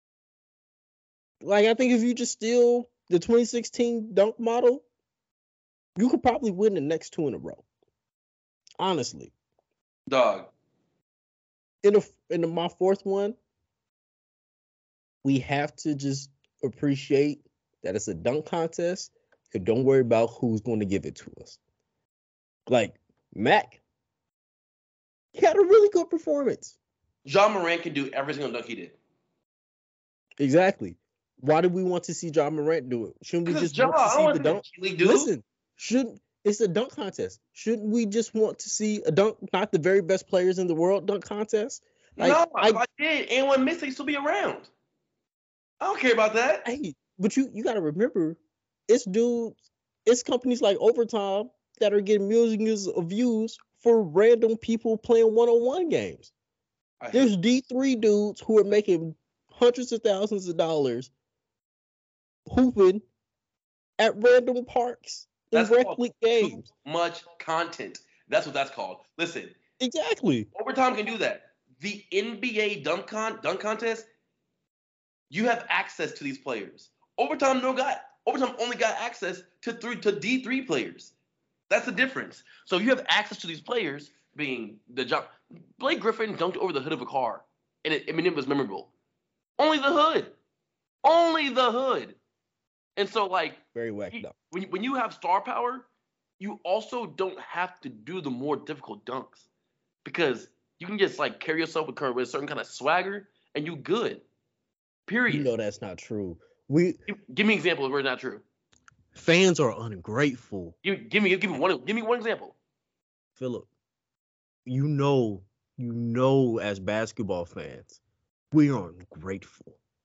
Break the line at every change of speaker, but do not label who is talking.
Like, I think if you just steal the 2016 dunk model, you could probably win the next two in a row. Honestly.
Dog.
In the in the, my fourth one, we have to just appreciate that it's a dunk contest and don't worry about who's going to give it to us. Like Mac, he had a really good performance.
Ja Morant can do every single dunk he did.
Exactly. Why do we want to see Ja Morant do it? Shouldn't we just ja, want to see the dunk? Listen, shouldn't it's a dunk contest. Shouldn't we just want to see a dunk, not the very best players in the world dunk contest?
Like, no, I, I did. And when Missy still be around. I don't care about that.
Hey, but you you gotta remember, it's dudes, it's companies like Overtime that are getting millions of views for random people playing one-on-one games. There's D3 dudes who are making hundreds of thousands of dollars hooping at random parks in rec league games.
much content. That's what that's called. Listen.
Exactly.
Overtime can do that. The NBA dunk con dunk contest, you have access to these players. Overtime no got overtime only got access to three to D three players. That's the difference. So you have access to these players being the jump. Blake Griffin dunked over the hood of a car, and it, I mean it was memorable. Only the hood. Only the hood. And so, like,
very whacked up.
When when you have star power, you also don't have to do the more difficult dunks because you can just like carry yourself with, with a certain kind of swagger, and you good. Period.
You know that's not true. We
give, give me examples where it's not true.
Fans are ungrateful.
Give, give me give me one give me one example.
Philip, you know, you know, as basketball fans, we are ungrateful.